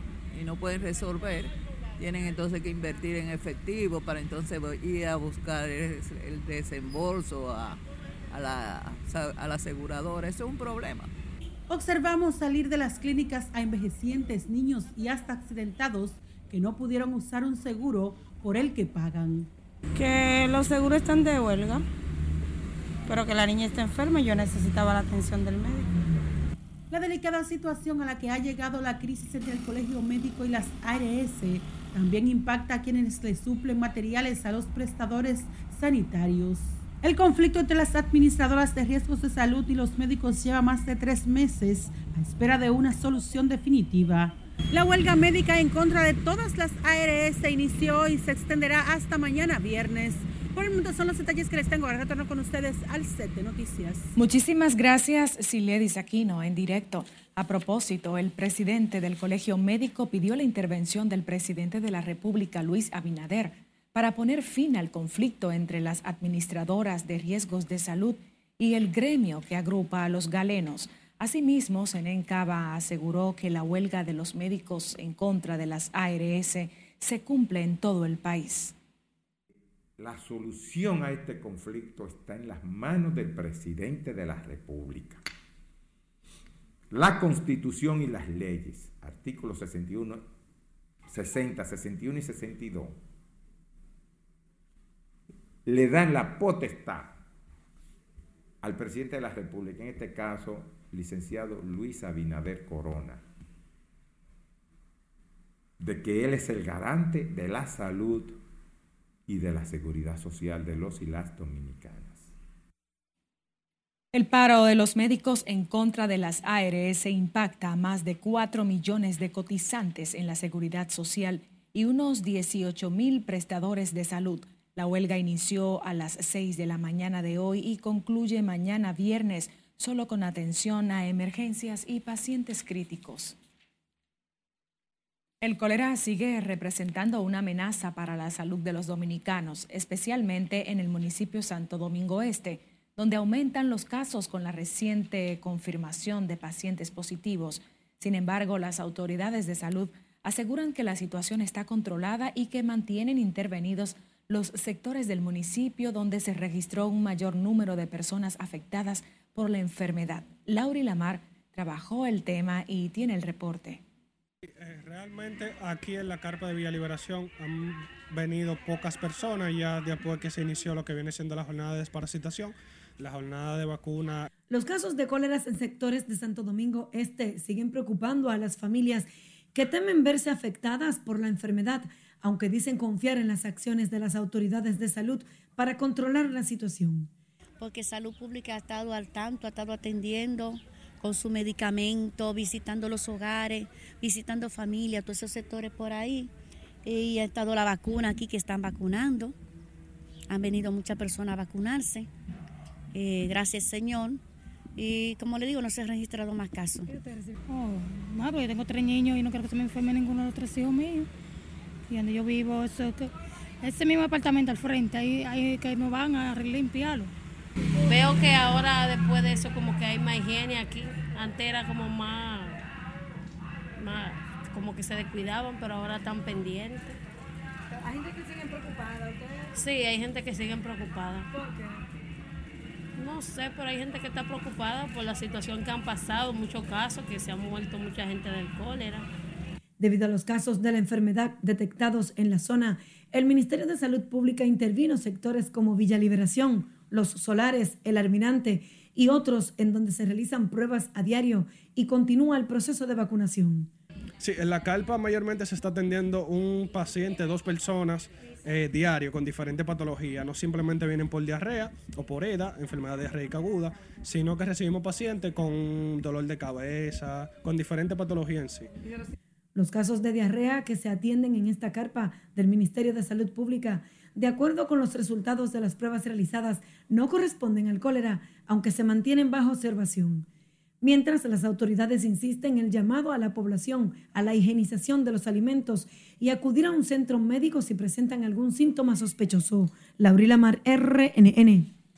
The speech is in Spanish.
y no pueden resolver, tienen entonces que invertir en efectivo para entonces ir a buscar el, desembolso a, a la, a la aseguradora. Eso es un problema. Observamos salir de las clínicas a envejecientes, niños y hasta accidentados que no pudieron usar un seguro por el que pagan. Que los seguros están de huelga, pero que la niña está enferma y yo necesitaba la atención del médico. La delicada situación a la que ha llegado la crisis entre el Colegio Médico y las ARS también impacta a quienes le suplen materiales a los prestadores sanitarios. El conflicto entre las administradoras de riesgos de salud y los médicos lleva más de tres meses a espera de una solución definitiva. La huelga médica en contra de todas las ARS se inició y se extenderá hasta mañana viernes. Por el momento son los detalles que les tengo. Ahora retorno con ustedes al set de noticias. Muchísimas gracias, Siledis Aquino, en directo. A propósito, el presidente del Colegio Médico pidió la intervención del presidente de la República, Luis Abinader para poner fin al conflicto entre las administradoras de riesgos de salud y el gremio que agrupa a los galenos. Asimismo, Senencaba aseguró que la huelga de los médicos en contra de las ARS se cumple en todo el país. La solución a este conflicto está en las manos del presidente de la República. La constitución y las leyes, artículos 61, 60, 61 y 62 le dan la potestad al presidente de la República, en este caso, licenciado Luis Abinader Corona, de que él es el garante de la salud y de la seguridad social de los y las dominicanas. El paro de los médicos en contra de las ARS impacta a más de 4 millones de cotizantes en la seguridad social y unos 18 mil prestadores de salud. La huelga inició a las 6 de la mañana de hoy y concluye mañana viernes, solo con atención a emergencias y pacientes críticos. El cólera sigue representando una amenaza para la salud de los dominicanos, especialmente en el municipio Santo Domingo Este donde aumentan los casos con la reciente confirmación de pacientes positivos. Sin embargo, las autoridades de salud aseguran que la situación está controlada y que mantienen intervenidos los sectores del municipio donde se registró un mayor número de personas afectadas por la enfermedad. Lauri Lamar trabajó el tema y tiene el reporte. Eh, realmente aquí en la carpa de Villa Liberación han venido pocas personas ya después que se inició lo que viene siendo la jornada de desparasitación la jornada de vacuna. Los casos de cólera en sectores de Santo Domingo Este siguen preocupando a las familias que temen verse afectadas por la enfermedad, aunque dicen confiar en las acciones de las autoridades de salud para controlar la situación. Porque Salud Pública ha estado al tanto, ha estado atendiendo con su medicamento, visitando los hogares, visitando familias, todos esos sectores por ahí. Y ha estado la vacuna aquí que están vacunando. Han venido muchas personas a vacunarse. Eh, gracias Señor. Y como le digo, no se han registrado más casos. Oh, no, porque yo tengo tres niños y no quiero que se me enferme ninguno de los tres hijos míos. Y donde yo vivo, eso, ese mismo apartamento al frente, ahí, ahí que nos van a limpiarlo. Veo que ahora después de eso como que hay más higiene aquí. Antes era como más, más como que se descuidaban, pero ahora están pendientes. ¿Hay gente que sigue preocupada? Sí, hay gente que sigue preocupada. ¿Por qué? No sé, pero hay gente que está preocupada por la situación que han pasado, muchos casos, que se ha muerto mucha gente del cólera. Debido a los casos de la enfermedad detectados en la zona, el Ministerio de Salud Pública intervino sectores como Villa Liberación, Los Solares, El Arminante y otros en donde se realizan pruebas a diario y continúa el proceso de vacunación. Sí, en la calpa mayormente se está atendiendo un paciente, dos personas eh, diario con diferentes patologías. No simplemente vienen por diarrea o por EDA, enfermedad diarreica aguda, sino que recibimos pacientes con dolor de cabeza, con diferentes patologías en sí. Los casos de diarrea que se atienden en esta carpa del Ministerio de Salud Pública, de acuerdo con los resultados de las pruebas realizadas, no corresponden al cólera, aunque se mantienen bajo observación mientras las autoridades insisten en el llamado a la población a la higienización de los alimentos y acudir a un centro médico si presentan algún síntoma sospechoso. Laurila Mar, RNN.